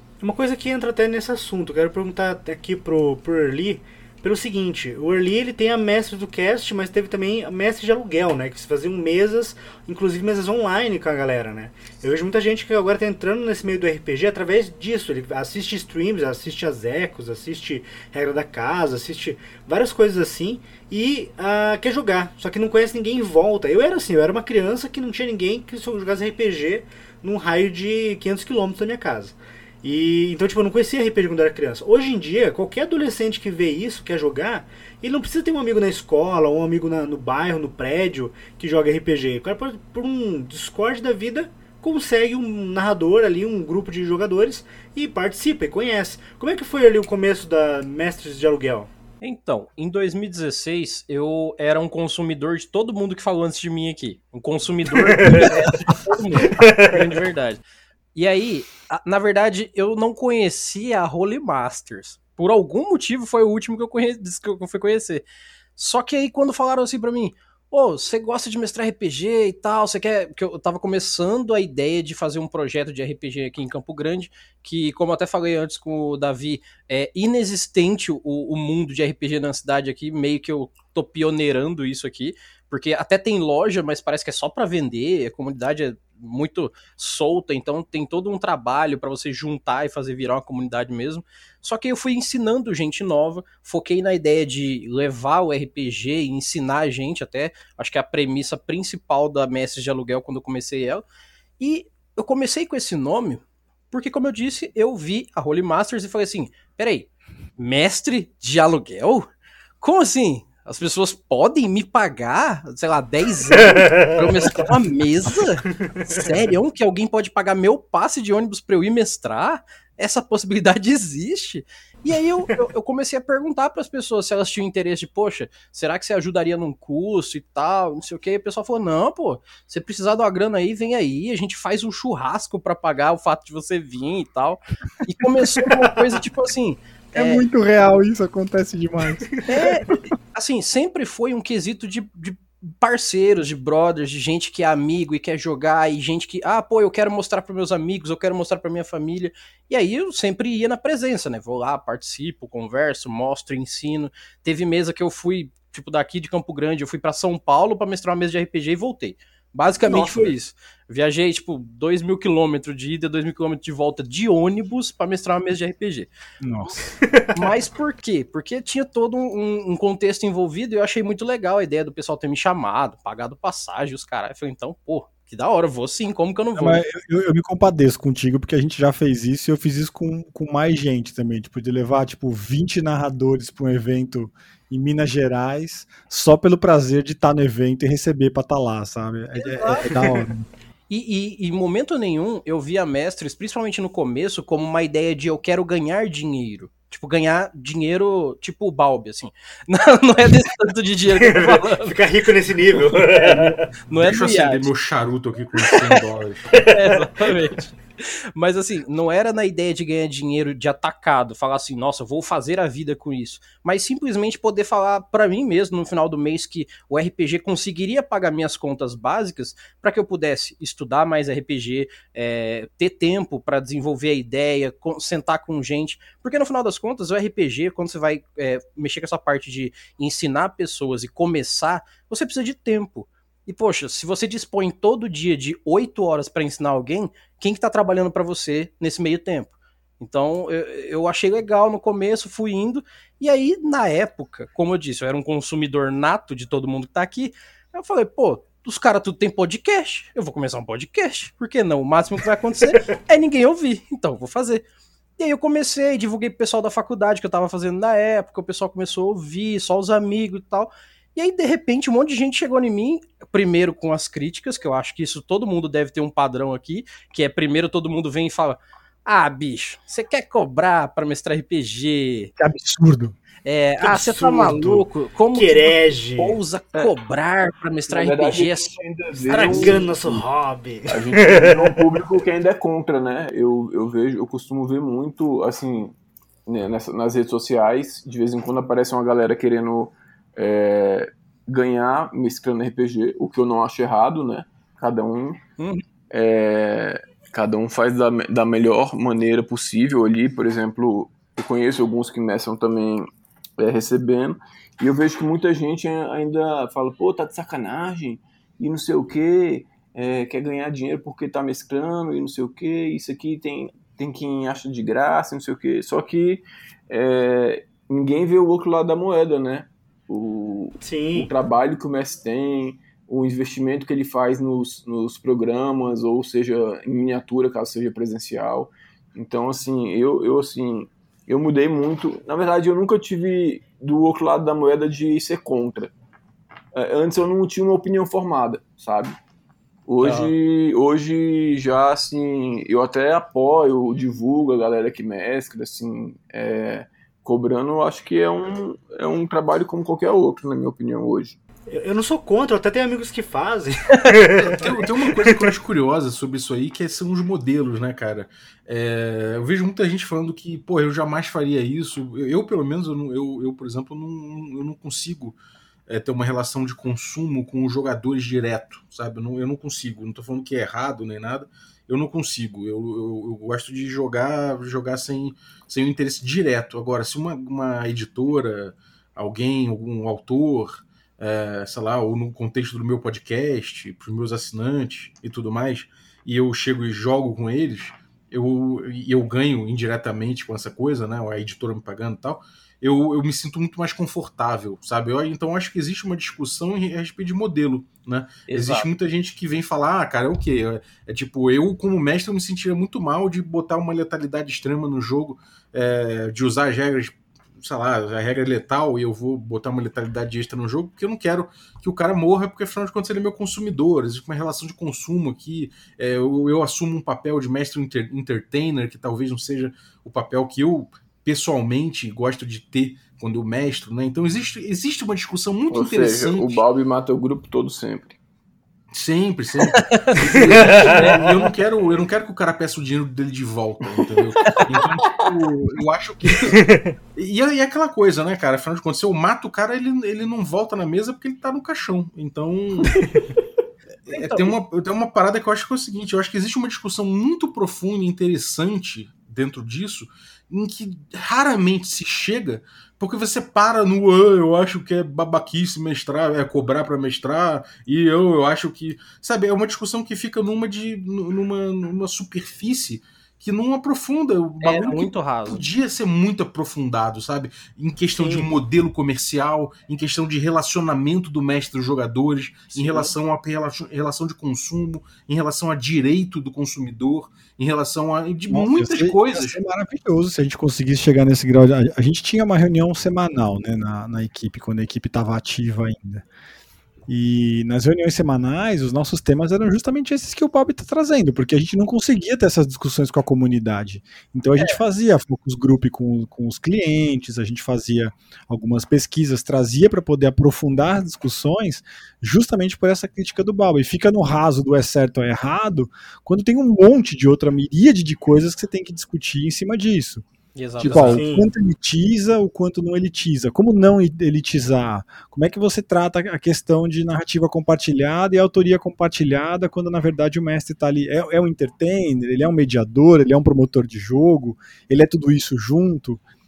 Uma coisa que entra até nesse assunto, quero perguntar aqui pro, pro Early, pelo seguinte, o Early ele tem a mestre do cast, mas teve também a mestre de aluguel, né? Que se faziam mesas, inclusive mesas online com a galera, né? Eu vejo muita gente que agora tá entrando nesse meio do RPG através disso. Ele assiste streams, assiste as ecos, assiste regra da casa, assiste várias coisas assim e uh, quer jogar, só que não conhece ninguém em volta. Eu era assim, eu era uma criança que não tinha ninguém que jogasse RPG num raio de 500 km da minha casa. E então, tipo, eu não conhecia RPG quando era criança. Hoje em dia, qualquer adolescente que vê isso, quer jogar, ele não precisa ter um amigo na escola, um amigo na, no bairro, no prédio, que joga RPG. O cara pode, por um Discord da vida, consegue um narrador ali, um grupo de jogadores e participa e conhece. Como é que foi ali o começo da Mestres de Aluguel? Então, em 2016, eu era um consumidor de todo mundo que falou antes de mim aqui. Um consumidor de todo mundo. de verdade. E aí, na verdade, eu não conhecia a Holy Masters. Por algum motivo foi o último que eu, conhe... que eu fui conhecer. Só que aí quando falaram assim para mim, Ô, oh, você gosta de mestrar RPG e tal, você quer. Porque eu tava começando a ideia de fazer um projeto de RPG aqui em Campo Grande, que, como até falei antes com o Davi, é inexistente o, o mundo de RPG na cidade aqui, meio que eu tô pioneirando isso aqui, porque até tem loja, mas parece que é só para vender, a comunidade é muito solta, então tem todo um trabalho para você juntar e fazer virar uma comunidade mesmo. Só que eu fui ensinando gente nova, foquei na ideia de levar o RPG e ensinar a gente até, acho que é a premissa principal da Mestre de Aluguel quando eu comecei ela. E eu comecei com esse nome porque, como eu disse, eu vi a Holy Masters e falei assim: peraí, mestre de aluguel? Como assim? As pessoas podem me pagar, sei lá, 10 anos pra eu mestrar uma mesa? Sério? Que alguém pode pagar meu passe de ônibus pra eu ir mestrar? Essa possibilidade existe. E aí eu, eu, eu comecei a perguntar para as pessoas se elas tinham interesse de, poxa, será que você ajudaria num curso e tal, não sei o que. E o pessoal falou, não, pô, você precisar de uma grana aí, vem aí, a gente faz um churrasco para pagar o fato de você vir e tal. E começou uma coisa tipo assim, é, é, muito real isso, acontece demais. É, assim, sempre foi um quesito de, de parceiros, de brothers, de gente que é amigo e quer jogar, e gente que, ah, pô, eu quero mostrar para meus amigos, eu quero mostrar para minha família. E aí eu sempre ia na presença, né? Vou lá, participo, converso, mostro, ensino. Teve mesa que eu fui, tipo, daqui de Campo Grande, eu fui para São Paulo para mestrar uma mesa de RPG e voltei. Basicamente Nossa. foi isso. Viajei, tipo, 2 mil quilômetros de ida, 2 mil quilômetros de volta de ônibus para mestrar uma mesa de RPG. Nossa. Mas por quê? Porque tinha todo um, um, contexto envolvido e eu achei muito legal a ideia do pessoal ter me chamado, pagado passagem, os caras. Eu falei, então, pô, que da hora, vou sim, como que eu não vou? Mas eu, eu, me compadeço contigo, porque a gente já fez isso e eu fiz isso com, com mais gente também, tipo, de levar, tipo, 20 narradores para um evento em Minas Gerais só pelo prazer de estar no evento e receber para estar tá lá, sabe? É, é, é da hora. E, e, em momento nenhum eu via mestres, principalmente no começo, como uma ideia de eu quero ganhar dinheiro. Tipo, ganhar dinheiro tipo o Balbi, assim. Não, não é desse tanto de dinheiro que eu tô falando. Ficar rico nesse nível. É, não é Deixa eu acender meu charuto aqui com 100 dólares. É, exatamente. Mas assim, não era na ideia de ganhar dinheiro de atacado, falar assim, nossa, vou fazer a vida com isso. Mas simplesmente poder falar para mim mesmo no final do mês que o RPG conseguiria pagar minhas contas básicas para que eu pudesse estudar mais RPG, é, ter tempo para desenvolver a ideia, sentar com gente. Porque no final das contas, o RPG, quando você vai é, mexer com essa parte de ensinar pessoas e começar, você precisa de tempo. E poxa, se você dispõe todo dia de 8 horas para ensinar alguém, quem que tá trabalhando para você nesse meio tempo? Então eu, eu, achei legal no começo, fui indo, e aí na época, como eu disse, eu era um consumidor nato de todo mundo que tá aqui, eu falei, pô, os caras tudo tem podcast, eu vou começar um podcast, por que não? O máximo que vai acontecer é ninguém ouvir, então vou fazer. E aí eu comecei, divulguei pro pessoal da faculdade que eu tava fazendo na época, o pessoal começou a ouvir, só os amigos e tal. E aí, de repente, um monte de gente chegou em mim, primeiro com as críticas, que eu acho que isso todo mundo deve ter um padrão aqui, que é primeiro todo mundo vem e fala: Ah, bicho, você quer cobrar para mestrar RPG? Que absurdo. É, que ah, você tá maluco? Como que herege. ousa é. cobrar pra mestrar RPG? Estragando nosso hobby. A gente tem um público que ainda é contra, né? Eu, eu vejo, eu costumo ver muito, assim, né, nessa, nas redes sociais, de vez em quando aparece uma galera querendo é, ganhar mesclando RPG, o que eu não acho errado, né? Cada um, uhum. é, cada um faz da, da melhor maneira possível ali. Por exemplo, eu conheço alguns que mestram também é, recebendo, e eu vejo que muita gente ainda fala, pô, tá de sacanagem, e não sei o que, é, quer ganhar dinheiro porque tá mesclando, e não sei o que, isso aqui tem, tem quem acha de graça, não sei o que. Só que é, ninguém vê o outro lado da moeda, né? O, o trabalho que o Messi tem, o investimento que ele faz nos, nos programas, ou seja, em miniatura, caso seja presencial. Então, assim, eu, eu assim, eu mudei muito. Na verdade, eu nunca tive do outro lado da moeda de ser contra. É, antes eu não tinha uma opinião formada, sabe? Hoje, ah. hoje já assim, eu até apoio, divulgo a galera que mescla, assim, é, cobrando, eu acho que é um, é um trabalho como qualquer outro, na minha opinião, hoje. Eu, eu não sou contra, eu até tenho amigos que fazem. Tem, tem uma coisa que eu acho curiosa sobre isso aí, que são os modelos, né, cara? É, eu vejo muita gente falando que, pô, eu jamais faria isso. Eu, eu, pelo menos, eu, eu, eu, por exemplo, não, eu não consigo é, ter uma relação de consumo com os jogadores direto, sabe? Eu não, eu não consigo. Não tô falando que é errado nem nada. Eu não consigo. Eu, eu, eu gosto de jogar jogar sem, sem o interesse direto. Agora, se uma, uma editora, alguém, algum autor, é, sei lá, ou no contexto do meu podcast, para os meus assinantes e tudo mais, e eu chego e jogo com eles, eu, eu ganho indiretamente com essa coisa, né? A editora me pagando e tal, eu, eu me sinto muito mais confortável, sabe? Eu, então acho que existe uma discussão em- a respeito de modelo, né? Existe Exato. muita gente que vem falar, ah, cara, é o quê? É, é tipo, eu, como mestre, eu me sentiria muito mal de botar uma letalidade extrema no jogo, é, de usar as regras, sei lá, a regra é letal e eu vou botar uma letalidade extra no jogo, porque eu não quero que o cara morra, porque afinal de contas ele é meu consumidor, existe uma relação de consumo aqui, é, eu, eu assumo um papel de mestre enter- entertainer, que talvez não seja o papel que eu pessoalmente gosto de ter quando eu mestro, né? Então existe, existe uma discussão muito Ou seja, interessante. o Balbi mata o grupo todo sempre. Sempre, sempre. É, eu, não quero, eu não quero que o cara peça o dinheiro dele de volta, entendeu? Então, tipo, eu acho que. E é, e é aquela coisa, né, cara? Afinal de contas, se eu mato o cara, ele, ele não volta na mesa porque ele tá no caixão. Então. é, Então, tem, uma, tem uma parada que eu acho que é o seguinte: eu acho que existe uma discussão muito profunda e interessante dentro disso, em que raramente se chega, porque você para no "Ah, eu acho que é babaquice mestrar, é cobrar pra mestrar, e eu, eu acho que. Sabe, é uma discussão que fica numa, de, numa, numa superfície que não aprofunda. O É bagulho que muito raso. podia ser muito aprofundado, sabe? Em questão de Sim. modelo comercial, em questão de relacionamento do mestre dos jogadores, em Sim. relação a rela- relação de consumo, em relação a direito do consumidor, em relação a de Nossa, muitas coisas. Ia ser maravilhoso se a gente conseguisse chegar nesse grau. de- A, a gente tinha uma reunião semanal né, na, na equipe, quando a equipe estava ativa ainda. E nas reuniões semanais, os nossos temas eram justamente esses que o Bob está trazendo, porque a gente não conseguia ter essas discussões com a comunidade. Então a gente fazia focus group com, com os clientes, a gente fazia algumas pesquisas, trazia para poder aprofundar as discussões, justamente por essa crítica do Bob. E fica no raso do é certo ou é errado, quando tem um monte de outra miríade de coisas que você tem que discutir em cima disso. Exato. Tipo, ó, o quanto elitiza, o quanto não elitiza. Como não elitizar? Como é que você trata a questão de narrativa compartilhada e autoria compartilhada, quando na verdade o mestre está ali? É, é um entertainer, ele é um mediador, ele é um promotor de jogo, ele é tudo isso junto.